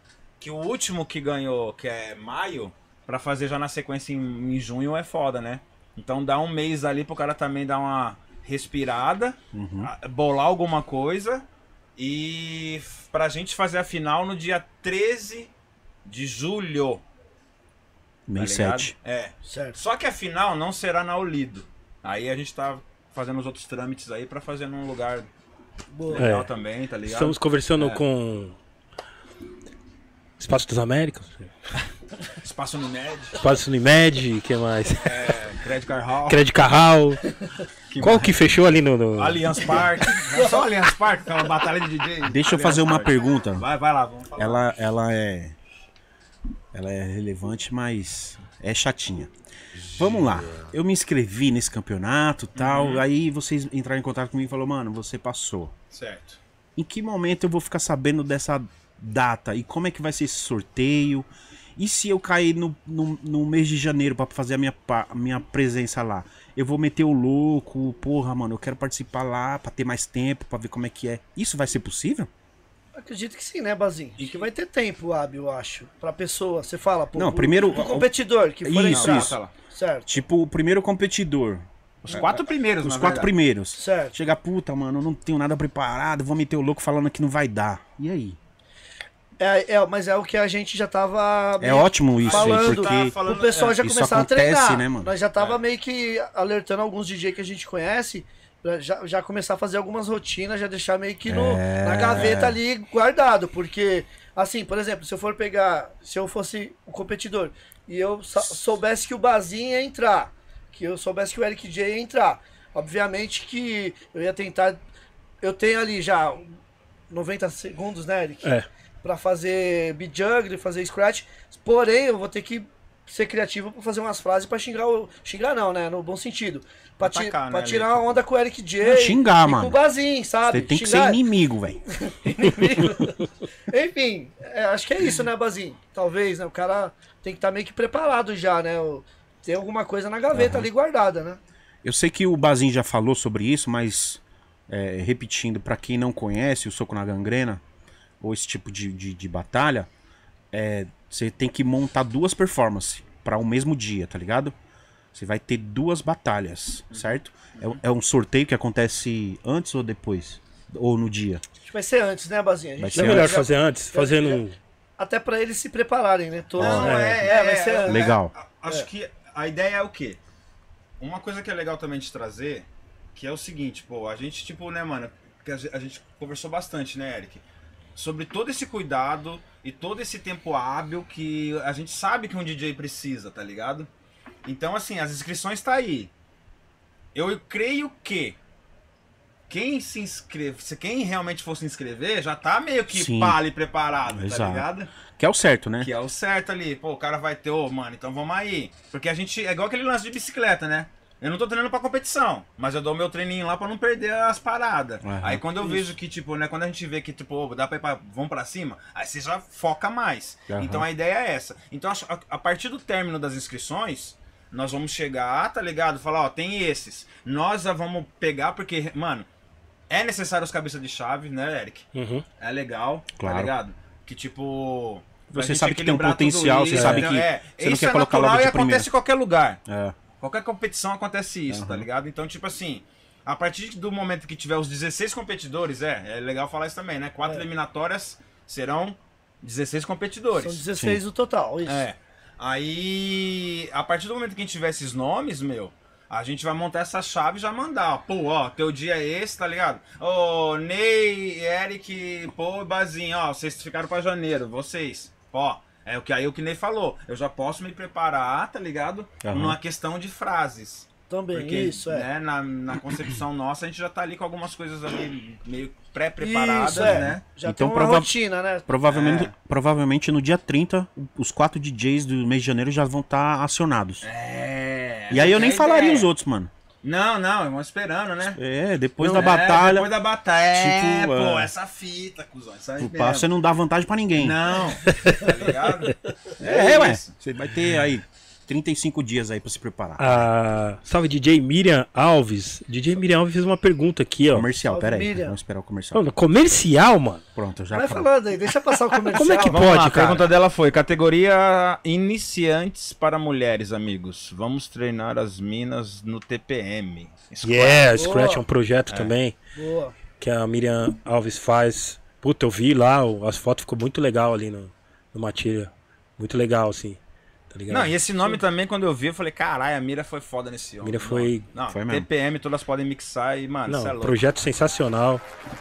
Que o último que ganhou, que é maio, pra fazer já na sequência em, em junho é foda, né? Então dá um mês ali pro cara também dar uma respirada, a- bolar alguma coisa. E f- pra gente fazer a final no dia 13 de julho. tá Meio ligado? sete. É. Certo. Só que a final não será na Olido. Aí a gente tá fazendo os outros trâmites aí pra fazer num lugar Boa. legal É. também, tá ligado? Estamos É. conversando com. Espaço das Américas. Espaço Unimed, Espaço Unimed. que mais? é, Credit Card Hall, Credit Carral. Qual mais? que fechou ali no. no- Allianz Park. É só Allianz Park, que é uma batalha de DJ. Deixa eu Allianz fazer uma Park. pergunta. Vai, vai lá, vamos falar. Ela, ela é. Ela é relevante, mas é chatinha. Vamos lá. Eu me inscrevi nesse campeonato e tal. Aí vocês entraram em contato comigo e falaram, mano, você passou. Certo. Em que momento eu vou ficar sabendo dessa data? E como é que vai ser esse sorteio? E se eu cair no, no, no mês de janeiro pra fazer a minha, pa- a minha presença lá? Eu vou meter o louco, porra, mano, eu quero participar lá pra ter mais tempo, pra ver como é que é. Isso vai ser possível? Acredito que sim, né, Bazinho? Acho que vai ter tempo hábil, eu acho. Pra pessoa. Você fala, pô. Não, pro- primeiro- pro competidor que for Isso, entrar. isso. Tá lá. Certo. Tipo, o primeiro competidor. Os quatro primeiros, Os na quatro verdade. primeiros. Certo. Chega, puta, mano, eu não tenho nada preparado, vou meter o louco falando que não vai dar. E aí? É, é, mas é o que a gente já tava. É ótimo isso aí, Falando, porque. tá, o pessoal já é. isso começava acontece, a treinar. né, mano? Nós já tava meio que alertando alguns DJ que a gente conhece. pra Já, já começar a fazer algumas rotinas, já deixar meio que no, É. na gaveta ali guardado. Porque, assim, por exemplo, se eu for pegar, se eu fosse um competidor e eu sa- soubesse que o Bazin ia entrar, que eu soubesse que o Eric J ia entrar, obviamente que eu ia tentar. Eu tenho ali já 90 segundos, né, Eric? É. Pra fazer bid juggle, fazer scratch. Porém, eu vou ter que ser criativo pra fazer umas frases pra xingar o. Xingar não, né? No bom sentido. Pra, ti- Atacar, né, pra ali, tirar a tipo. onda com o Eric J. Não, xingar, e Com mano. o Bazin, sabe? Você tem que Xingar- ser inimigo, velho. Enfim, é, acho que é isso, né, Bazin? Talvez, né? O cara tem que estar meio que preparado já, né? O- Tem alguma coisa na gaveta ali guardada, né? Eu sei que o Bazin já falou sobre isso, mas é, repetindo, pra quem não conhece o soco na gangrena, ou esse tipo de, de, de batalha, é, você tem que montar duas performances pra um mesmo dia, tá ligado? Você vai ter duas batalhas, certo? É, é um sorteio que acontece antes ou depois? Ou no dia? Acho que vai ser antes, né, Bazinha? A gente Vai Não é ser melhor antes. fazer antes? Fazendo um. Até pra eles se prepararem, né? Todos. Não, é, é, vai é, ser é, antes. Legal. A- Acho que a ideia é o quê? Uma coisa que é legal também de trazer, que é o seguinte, pô, a gente, tipo, né, mano, que a ge- a gente conversou bastante, né, Eric? Sobre todo esse cuidado e todo esse tempo hábil que a gente sabe que um DJ precisa, tá ligado? Então, assim, as inscrições tá aí. Eu creio que quem se inscreve, se quem realmente for se inscrever, já tá meio que Sim. pá ali preparado, tá Exato. ligado? Que é o certo, né? Que é o certo ali. Pô, o cara vai ter, ô, mano, então vamos aí. Porque a gente. É igual aquele lance de bicicleta, né? Eu não tô treinando pra competição, mas eu dou meu treininho lá pra não perder as paradas. Aham. Aí quando eu vejo que, tipo, né, quando a gente vê que, tipo, ô, dá pra ir pra, vamos pra cima, aí você já foca mais. Aham. Então a ideia é essa. Então acho- a, a partir do término das inscrições, nós vamos chegar, tá ligado? Falar, ó, tem esses. Nós já vamos pegar, porque, mano, é necessário os cabeças de chave, né, Eric? Uhum. é legal, Claro. tá ligado? Que tipo. pra Você gente sabe que tem um equilibrar tudo potencial, você sabe então, que é, você não isso quer é colocar logo natural e de acontece primeira. em qualquer lugar. É. Qualquer competição acontece isso, Aham. tá ligado? Então, tipo assim, a partir do momento que tiver os 16 competidores, é, é legal falar isso também, né? Quatro eliminatórias serão 16 São competidores. 16 no total, isso. É. Aí, a partir do momento que a gente tiver esses nomes, meu, a gente vai montar essa chave e já mandar. ó. Pô, ó, teu dia é esse, tá ligado? Ô, Ney, Eric, pô, e Bazinho, ó, vocês ficaram pra janeiro, vocês. Ó, é o que aí o que Ney falou. Eu já posso me preparar, tá ligado? Aham. Numa questão de frases. Também, Porque, isso, é. né, na, na concepção nossa, a gente já tá ali com algumas coisas ali meio pré-preparadas, Isso, é. né? Já tem Então, uma prova- rotina, né? Provavelmente, É. provavelmente no dia 30, os quatro DJs do mês de janeiro já vão estar acionados. É. E aí eu nem essa é a falaria ideia. os outros, mano. Não, não, vão esperando, né? É, depois da Não, é, batalha, Depois da batalha. Tipo, é, pô, é. essa fita, cuzão. Isso aí pro mesmo. passo é você não dá vantagem pra ninguém. Não, tá ligado? é, ué. isso. Você vai ter aí 35 dias aí pra se Ah, preparar. A... Ah, Salve DJ Miriam Alves. DJ Miriam Alves fez uma pergunta aqui, então. ó. Comercial, Salve, pera aí. Miriam. Vamos esperar o comercial. Mano, comercial, mano. Pronto, já Vai acabou. falando aí, deixa passar o comercial. Como é que vai? Vamos Pode, lá, a cara. pergunta dela foi: categoria iniciantes para mulheres, amigos. Vamos treinar as minas no TPM. Yeah, Boa. Scratch é um projeto também Boa. que a Miriam Alves faz. Puta, eu vi lá, o- as fotos ficou muito legal ali no, no Matilha. Muito legal, assim. Tá ligado? Não, e é, esse nome também, quando eu vi, eu falei: caralho, a mira foi foda nesse homem. Mira foi- Não, não, foi mesmo. TPM, todas podem mixar e, mano, Não, cê é louco. projeto sensacional.